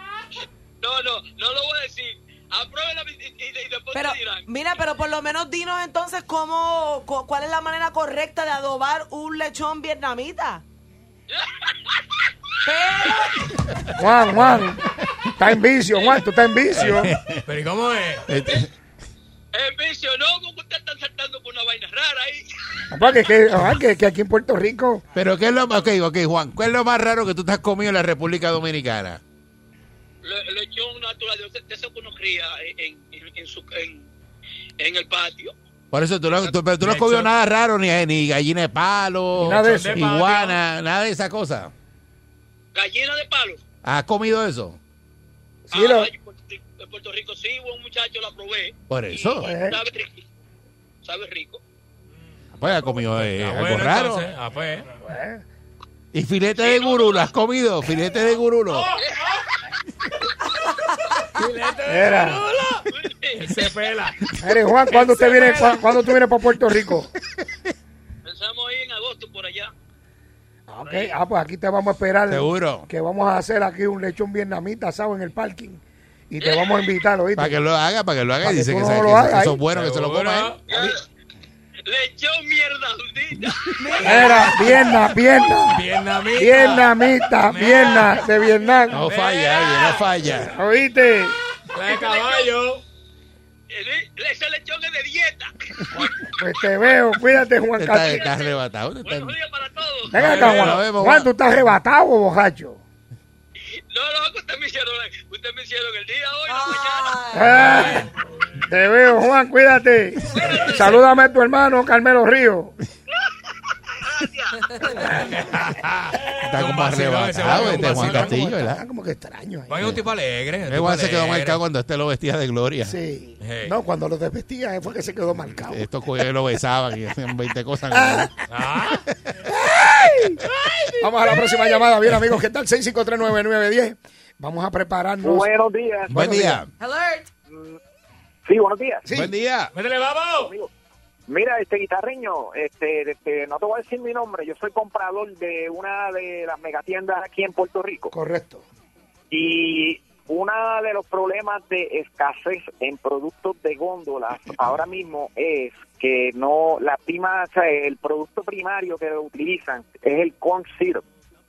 No, no, no lo voy a decir. Apruébela y, y- y después Pero te dirán. mira, pero por lo menos dinos entonces cómo, cu- cuál es la manera correcta de adobar un lechón vietnamita. Pero, Juan, Juan. Está en vicio, Juan, tú estás en vicio. Eh. Pero ¿y cómo es? Este- En vicio, no, como usted está saltando por una vaina rara ahí. Papá, que, que- ah, que- que aquí en Puerto Rico. Pero ¿qué es lo más, ok, ok, Juan, ¿qué es lo más raro que tú te has comido en la República Dominicana? Le, lechón natural, de eso- de eso que uno cría en, en, en su, en, en el patio. Por eso tú no, tú- pero tú no has comido Lechón. nada raro, ni, ni gallina de palo, Nada de ni eso. iguana, nada de esa cosa. Gallina de palo. ¿Has comido eso? Sí, lo- Ah, en Puerto- en Puerto Rico sí, hubo un muchacho la probé. Por eso. Y Sabe rico. Sabe rico. Pues has comido eh, Ah, algo bueno, raro. entonces. Ah, pues. eh, Y filete de gurulo, ¿has comido? Filete de Oh. gurulo. Era. Se pela. Mire, Juan, ¿cuándo, usted viene, cua- ¿cuándo tú vienes para Puerto Rico? Pensamos ir en agosto por allá. Ah, ok. Ah, pues aquí te vamos a esperar. Seguro. Que vamos a hacer aquí un lechón vietnamita asado en el parking. Y te vamos a invitar, Para ¿oíste? que lo haga, para que lo haga. Para Y que dice tú que, no sabe lo que hagas eso ahí. es bueno que se lo coma él. Lechón mierda, judita. Era, Vietnam, Vietnam. Vietnamita. Vietnamita, Vietnam, de Vietnam. No falla, oye, no falla. ¿Oíste? La de caballo. Eh, Ese lechón es de dieta. Pues te veo, cuídate, Juan Te estás Castro. está arrebatado. te Buenos está- días para todos. Venga Nos acá, vemos, nos Juan. vemos, Juan, Juan. tú estás arrebatado, bojacho. No, loco, usted me hicieron, usted me hicieron el día hoy, la mañana. ay, Ah, te veo, Juan, cuídate. Salúdame a tu hermano, Carmelo Río. Está como vacilón, ese va, arrebatado un este Juan vacilón. Castillo, Ah, ¿verdad? como que extraño ahí. Juan pues es un tipo alegre. un El tipo Eh, Juan se quedó alegre. marcado cuando este lo vestía de gloria. Sí. Hey. No, cuando lo desvestía eh, fue que se quedó marcado. Estos cuellos lo besaban y hacían 20 cosas. ¿no? Ah, Vamos a la próxima llamada. Bien, amigos, ¿qué tal? 6539910. Vamos a prepararnos. Buenos días. Buen día. alert. Sí, buenos días. Sí. Buen día. métele, vamos. Mira, este guitarreño, este, este, no te voy a decir mi nombre, yo soy comprador de una de las megatiendas aquí en Puerto Rico. Correcto. Y uno de los problemas de escasez en productos de góndolas ahora mismo es que no, la prima, o sea, el producto primario que utilizan es el corn syrup.